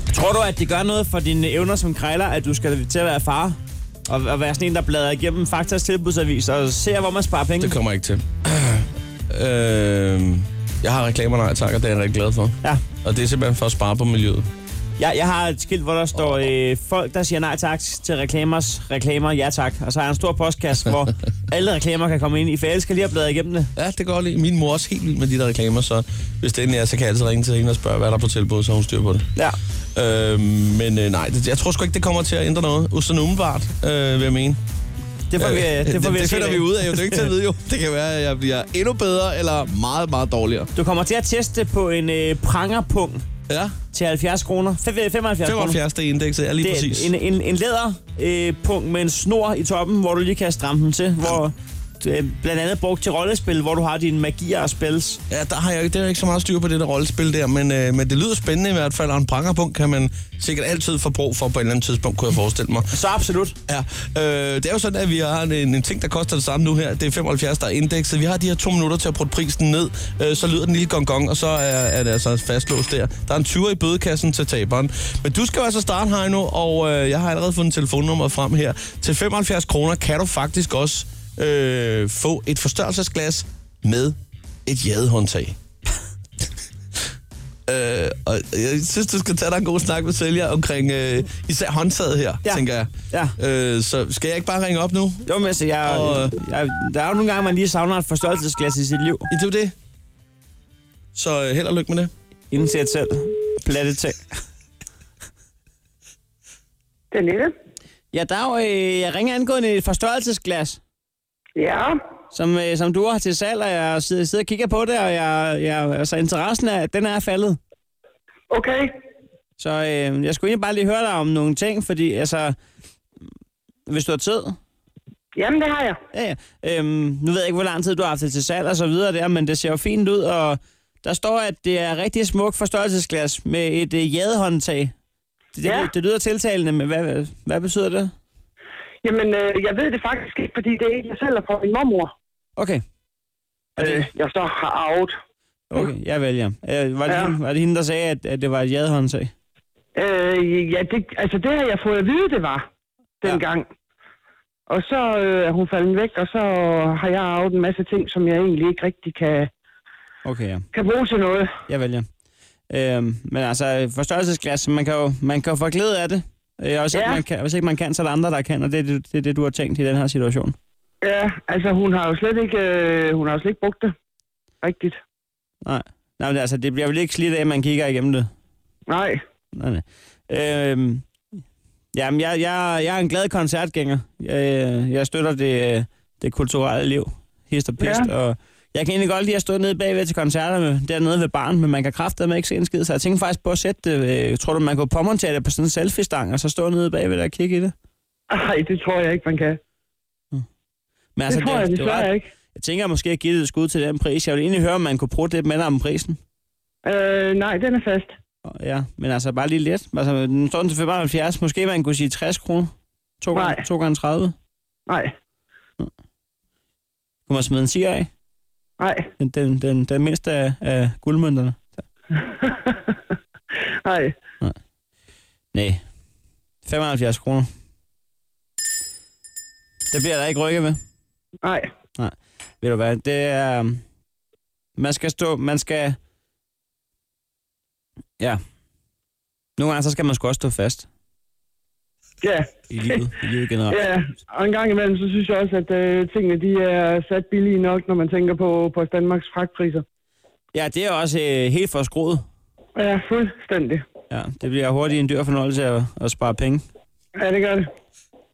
Tror du, at det gør noget for dine evner som krejler, at du skal til at være far? Og, og være sådan en, der bladrer igennem Faktas tilbudsavis og ser, hvor man sparer penge? Det kommer jeg ikke til. øh, jeg har reklamer, nej tak, og det er jeg rigtig glad for. Ja. Og det er simpelthen for at spare på miljøet. Jeg, jeg har et skilt, hvor der står øh, folk, der siger nej tak til reklamers reklamer, ja tak. Og så har jeg en stor postkasse, hvor alle reklamer kan komme ind i, for jeg elsker lige at bladre igennem det. Ja, det går lige. Min mor er også helt vild med de der reklamer, så hvis det endelig er, så kan jeg altid ringe til hende og spørge, hvad der er på tilbud, så har hun styr på det. Ja. Øh, men øh, nej, det, jeg tror sgu ikke, det kommer til at ændre noget. Usten umiddelbart, øh, vil jeg mene. Det får vi, øh, det får vi at det se finder af. vi ud af. Jo. Det er ikke til at vide, jo. Det kan være, at jeg bliver endnu bedre eller meget, meget dårligere. Du kommer til at teste på en øh, prangerpung Ja, til 70 kroner. Fe- fe- 75 kroner. 75. Det er indekset er lige Det præcis. er en, en, en læderpung øh, pung med en snor i toppen, hvor du lige kan stramme den til. Hvor øh, blandt andet brugt til rollespil, hvor du har dine magier og spells. Ja, der har jeg, ikke- det er ikke så meget styr på det der rollespil der, men, øh, men det lyder spændende i hvert fald, og en prangerpunkt kan man sikkert altid få brug for på et eller andet tidspunkt, kunne jeg forestille mig. Så absolut. Ja, øh, det er jo sådan, at vi har en, en ting, der koster det samme nu her. Det er 75, der er indekset. Vi har de her to minutter til at putte prisen ned. Øh, så lyder den lille gong, gong og så er, er det altså fastlåst der. Der er en 20 i bødekassen til taberen. Men du skal jo altså starte, Heino, og øh, jeg har allerede fundet telefonnummeret frem her. Til 75 kroner kan du faktisk også øh, få et forstørrelsesglas med et jadehåndtag. Øh, og jeg synes, du skal tage dig en god snak med sælger omkring øh, især håndtaget her, Ja. tænker jeg. Ja. Øh, så skal jeg ikke bare ringe op nu? Jo, men altså, jeg, Og- jeg, der er jo nogle gange, man lige savner et forstørrelsesglas i sit liv. Ja, Det er jo det. Så øh, held og lykke med det. Indsæt selv. Platte tag. Det er Nette. Ja, dag. Øh, jeg ringer angående et forstørrelsesglas, Ja, som, øh, som du har til salg, og jeg sidder, sidder og kigger på det, og jeg, jeg, altså, interessen er, den er faldet. okay. Så øh, jeg skulle egentlig bare lige høre dig om nogle ting, fordi altså, hvis du har tid. Jamen, det har jeg. Ja, ja. Øhm, nu ved jeg ikke, hvor lang tid du har haft det til salg og så videre der, men det ser jo fint ud, og der står, at det er rigtig smukt forstørrelsesglas med et øh, jadehåndtag. Det, det, Ja. det lyder tiltalende, men hvad, hvad betyder det? Jamen, øh, jeg ved det faktisk ikke, fordi det er ikke jeg selv, der får min mormor. Okay. Og det- Øh, jeg så har arvet. Okay, jeg vælger. Øh, var, det Ja. ja. hende, var det hende, der sagde, at, at det var et jadehåndtag? Øh, ja, det, altså det har jeg fået at vide, det var dengang. Og så øh, er hun faldet væk, og så har jeg arvet en masse ting, som jeg egentlig ikke rigtig kan, Okay, ja. kan bruge til noget. Jeg vælger. Øhm, men altså, forstørrelsesglas, man kan jo, man kan jo få glæde af det. Øh, og hvis, ja. ikke Ja. man kan, hvis ikke man kan, så er der andre, der kan, og det er det, det, er det du har tænkt i den her situation. Ja, altså hun har jo slet ikke, øh, hun har jo slet ikke brugt det rigtigt. Nej. Nej, men altså, det bliver vel ikke slidt af, at man kigger igennem det. Nej, Nej, nej. Øhm, jamen, jeg, jeg, jeg er en glad koncertgænger. Jeg, øh, jeg støtter det, øh, det kulturelle liv. Hist og pist. Ja. Ja. Og jeg kan egentlig godt lide at stå nede bagved til koncerterne dernede ved barn, men man kan kraftedeme ikke se en skid. Så jeg tænker faktisk på at sætte det. Øh, tror du, man kunne påmontere det på sådan en selfie-stang, og så stå nede bagved der og kigge i det? Ej, det tror jeg ikke, man kan. Men Altså, det tror jeg det, er jo desværre ret- ikke. Jeg tænker måske at give det et skud til den pris. Jeg vil egentlig høre, om man kunne bruge lidt med om prisen. Øh, nej, den er fast. Og Ja, men altså bare lige lidt. Altså, den står den til 75. Måske man kunne sige 60 kroner. 2 gange, Nej. 2 gange 30. Nej, Kunne man smide en 10 af? nej, Den, den, den, den mindste af, af guldmønterne. nej. Nej. 75 kroner. Det bliver der ikke rykket ved. Nej, Ved du hvad, det er... øhm, Man skal stå... Man skal... Ja. Nogle gange, så skal man sgu også stå fast ja, i livet, i livet generelt. ja. Og en gang imellem, så synes jeg også, at øh, tingene de er sat billige nok, når man tænker på, på Danmarks fragtpriser. Ja, det er også øh, helt for skruet. Ja, fuldstændig. Ja, det bliver hurtigt en dyr fornøjelse at, at spare penge. Ja, det gør det.